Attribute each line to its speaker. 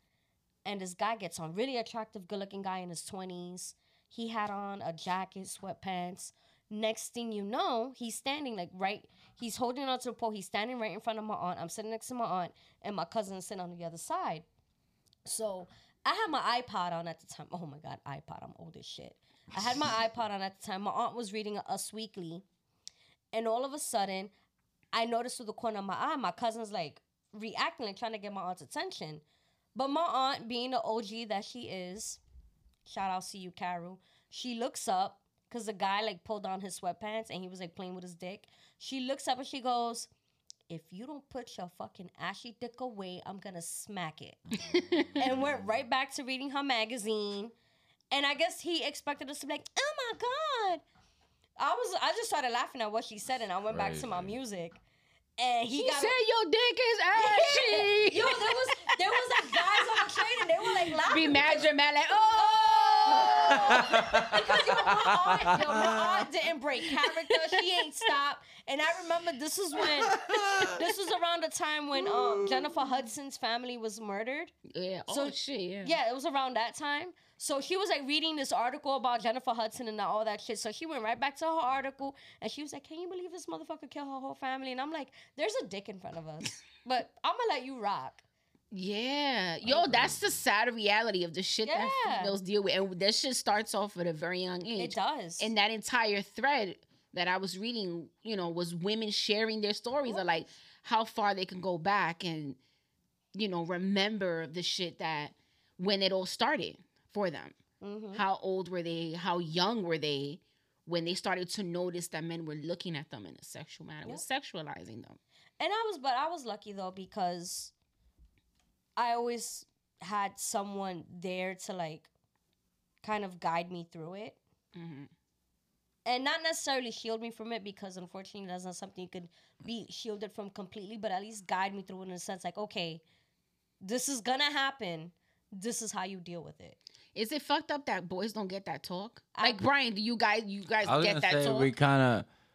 Speaker 1: And this guy gets on, really attractive, good looking guy in his 20s. He had on a jacket, sweatpants. Next thing you know, he's standing like right, he's holding onto the pole. He's standing right in front of my aunt. I'm sitting next to my aunt, and my cousin's sitting on the other side. So I had my iPod on at the time. Oh my God, iPod, I'm old as shit. I had my iPod on at the time. My aunt was reading Us Weekly, and all of a sudden, I noticed through the corner of my eye, my cousin's like reacting, like trying to get my aunt's attention. But my aunt, being the OG that she is, shout out to you, Carol. She looks up because the guy like pulled down his sweatpants and he was like playing with his dick. She looks up and she goes, "If you don't put your fucking ashy dick away, I'm gonna smack it." and went right back to reading her magazine. And I guess he expected us to be like, "Oh my god." I was I just started laughing at what she said and I went back to my
Speaker 2: Crazy.
Speaker 1: music. And he,
Speaker 3: he
Speaker 1: got
Speaker 3: said your dick is ashy.
Speaker 1: Yo, there was there was like guys on the train and they were like laughing.
Speaker 3: Be mad,
Speaker 1: because-
Speaker 3: dramatic. Oh! Like, oh.
Speaker 1: because yo, my aunt, yo, my aunt didn't break character. She ain't stop. And I remember this is when this was around the time when um, Jennifer Hudson's family was murdered.
Speaker 3: Yeah.
Speaker 1: So-
Speaker 3: oh shit. Yeah.
Speaker 1: Yeah, it was around that time. So she was like reading this article about Jennifer Hudson and all that shit. So she went right back to her article and she was like, Can you believe this motherfucker killed her whole family? And I'm like, There's a dick in front of us. But I'm gonna let you rock.
Speaker 3: Yeah. Yo, that's the sad reality of the shit
Speaker 1: Yeah.
Speaker 3: that females deal with. And that shit starts off at a very young age.
Speaker 1: It does.
Speaker 3: And that entire thread that I was reading, you know, was women sharing their stories of like how far they can go back and, you know, remember the shit that when it all started for them.
Speaker 1: Mhm.
Speaker 3: How old were they? How young were they when they started to notice that men were looking at them in a sexual manner, was sexualizing them?
Speaker 1: And I was, but I was lucky though because I always had someone there to like kind of guide me through it
Speaker 3: hmm
Speaker 1: and not necessarily shield me from it because unfortunately that's not something you could be shielded from completely, but at least guide me through it in a sense like, okay, this is gonna happen. This is how you deal with it.
Speaker 3: Is it fucked up that boys don't get that talk?
Speaker 1: I-
Speaker 3: like Brian, do you guys you guys
Speaker 2: I was
Speaker 3: get
Speaker 2: gonna
Speaker 3: that
Speaker 2: say
Speaker 3: talk?
Speaker 2: we kind of.